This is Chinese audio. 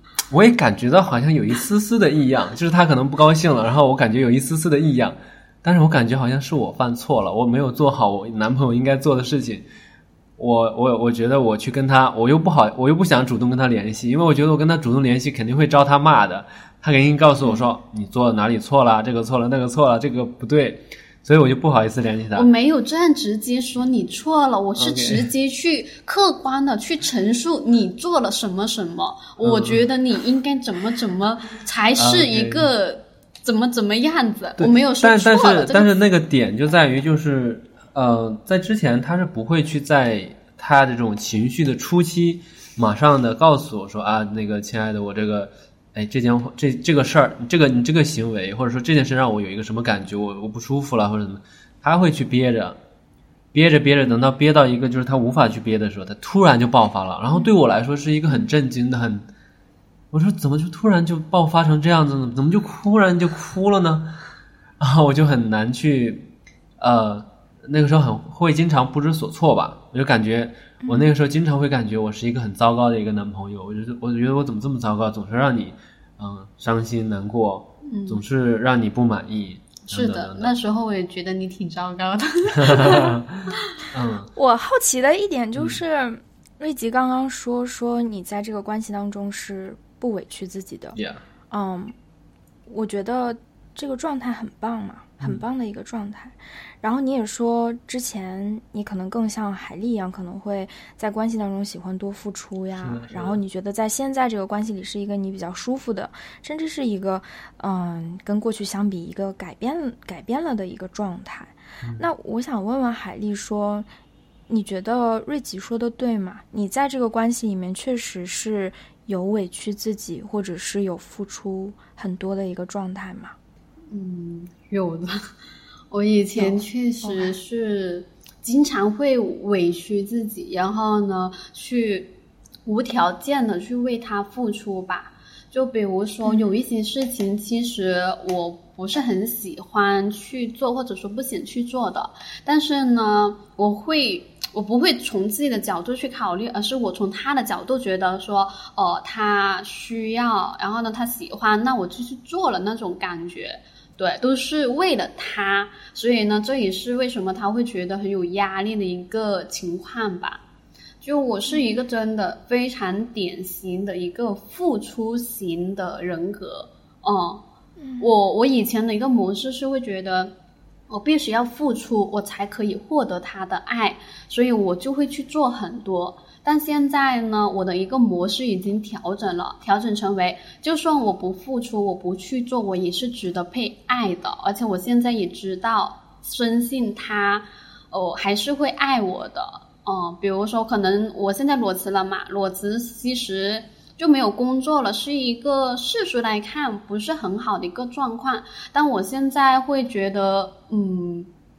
我也感觉到好像有一丝丝的异样，就是他可能不高兴了，然后我感觉有一丝丝的异样，但是我感觉好像是我犯错了，我没有做好我男朋友应该做的事情。我我我觉得我去跟他，我又不好，我又不想主动跟他联系，因为我觉得我跟他主动联系肯定会招他骂的。他肯定告诉我说你做哪里错了，这个错了，那个错了，这个不对，所以我就不好意思联系他我。没有这样直接说你错了，我是直接去客观的去陈述你做了什么什么，我觉得你应该怎么怎么才是一个怎么怎么样子，我没有说但但错了。这个是但是那个点就在于就是呃，在之前他是不会去在他的这种情绪的初期，马上的告诉我说啊，那个亲爱的，我这个。哎，这件这这个事儿，这个你这个行为，或者说这件事让我有一个什么感觉，我我不舒服了，或者怎么，他会去憋着，憋着憋着，等到憋到一个就是他无法去憋的时候，他突然就爆发了。然后对我来说是一个很震惊的，很，我说怎么就突然就爆发成这样子呢？怎么就突然就哭了呢？然后我就很难去，呃，那个时候很会经常不知所措吧。我就感觉我那个时候经常会感觉我是一个很糟糕的一个男朋友。我觉得我觉得我怎么这么糟糕，总是让你嗯、伤心难过，总是让你不满意。是的，等等等等那时候我也觉得你挺糟糕的。嗯 我好奇的一点就是，瑞吉刚刚说说你在这个关系当中是不委屈自己的，，Yeah，嗯，我觉得这个状态很棒嘛，很棒的一个状态。然后你也说，之前你可能更像海丽一样，可能会在关系当中喜欢多付出呀然后你觉得在现在这个关系里是一个你比较舒服的，甚至是一个嗯，跟过去相比一个改变改变了的一个状态。那我想问问海丽说。你觉得瑞吉说的对吗？你在这个关系里面确实是有委屈自己，或者是有付出很多的一个状态吗？嗯，有的。我以前确实是经常会委屈自己，然后呢，去无条件的去为他付出吧。就比如说有一些事情，其实我不是很喜欢去做，或者说不想去做的，但是呢，我会。我不会从自己的角度去考虑，而是我从他的角度觉得说，哦、他需要，然后呢，他喜欢，那我就去做了那种感觉。对，都是为了他，所以呢，这也是为什么他会觉得很有压力的一个情况吧。就我是一个真的非常典型的一个付出型的人格，嗯，我我以前的一个模式是会觉得。我必须要付出，我才可以获得他的爱，所以我就会去做很多。但现在呢，我的一个模式已经调整了，调整成为，就算我不付出，我不去做，我也是值得被爱的。而且我现在也知道，深信他，哦，还是会爱我的。嗯，比如说，可能我现在裸辞了嘛，裸辞其实就没有工作了，是一个世俗来看不是很好的一个状况。但我现在会觉得，嗯